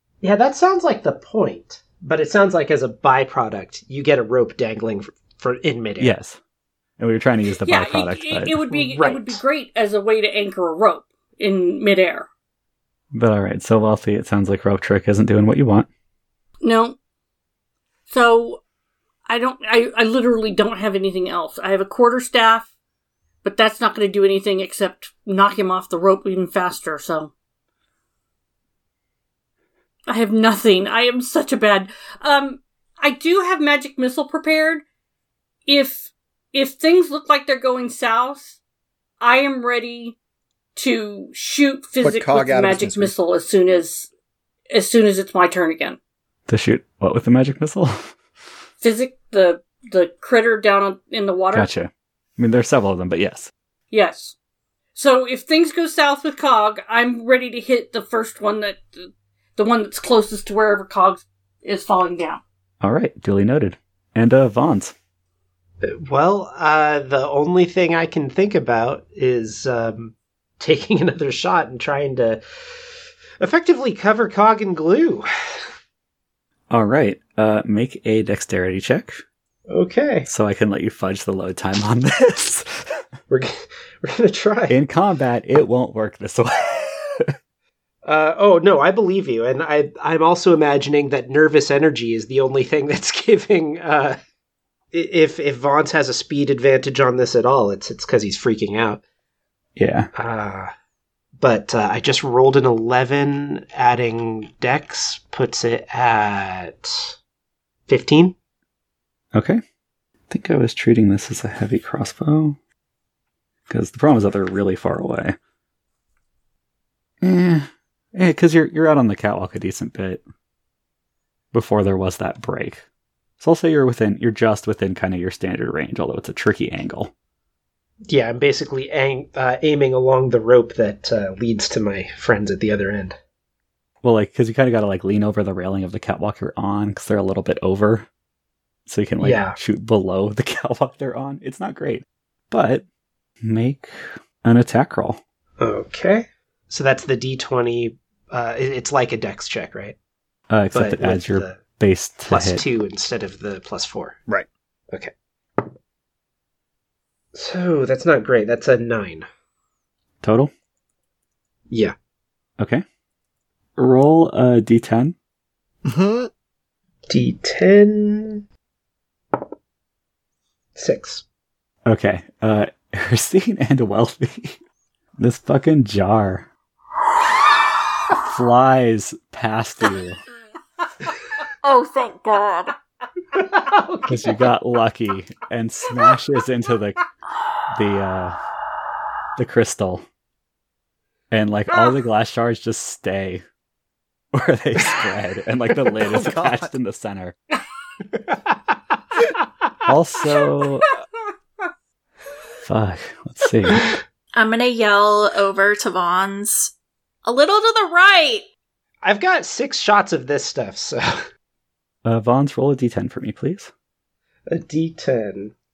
Yeah, that sounds like the point, but it sounds like as a byproduct, you get a rope dangling for, for in midair. Yes, and we were trying to use the yeah, byproduct, it, it, but, it would be it Right. would be great as a way to anchor a rope in midair. but all right. So wealthy, it sounds like rope trick isn't doing what you want. No, so I don't. I I literally don't have anything else. I have a quarter staff, but that's not going to do anything except knock him off the rope even faster. So. I have nothing. I am such a bad. Um, I do have magic missile prepared. If if things look like they're going south, I am ready to shoot physic cog with the out of magic his misery. missile as soon as as soon as it's my turn again. To shoot what with the magic missile? Physic the the critter down on- in the water. gotcha. I mean, there's several of them, but yes, Yes. So if things go south with Cog, I'm ready to hit the first one that the one that's closest to wherever Cog is falling down. all right, duly noted. And uh, Vaughn's. Well, uh, the only thing I can think about is um, taking another shot and trying to effectively cover Cog and glue. All right, uh, make a dexterity check Okay, so I can let you fudge the load time on this. we're g- we're gonna try. In combat, it won't work this way. Uh, oh no, I believe you, and I I'm also imagining that nervous energy is the only thing that's giving. Uh, i- if if Vance has a speed advantage on this at all, it's it's because he's freaking out. yeah. Uh, but uh, I just rolled an eleven, adding Dex puts it at fifteen. Okay. I think I was treating this as a heavy crossbow. Because the problem is that they're really far away. Eh. Eh, because you're, you're out on the catwalk a decent bit before there was that break. So I'll say you're within, you're just within kind of your standard range, although it's a tricky angle. Yeah, I'm basically ang- uh, aiming along the rope that uh, leads to my friends at the other end. Well, like, because you kind of got to like lean over the railing of the catwalk you're on because they're a little bit over. So you can like Yeah. shoot below the catwalk they're on. It's not great. But make an attack roll. Okay. So that's the d20. Uh, it- it's like a dex check, right? Uh, except But it adds with your the base to plus hit. two instead of the plus four. Right. Okay. So that's not great. That's a nine. Total? Yeah. Okay. Roll a d10. Mhm. D10. Six. Okay. Uh, Erstine and Wealthy. this fucking jar flies past you Oh, thank God. because you got lucky and smashes into the the uh, the crystal, and like all the glass shards just stay where they spread, and like the lid is Oh, God. attached in the center. Also, fuck. Let's see. I'm gonna yell over to Vaughn's. A little to the right. I've got six shots of this stuff, so. Uh, Vons, roll a d10 for me, please. A d10.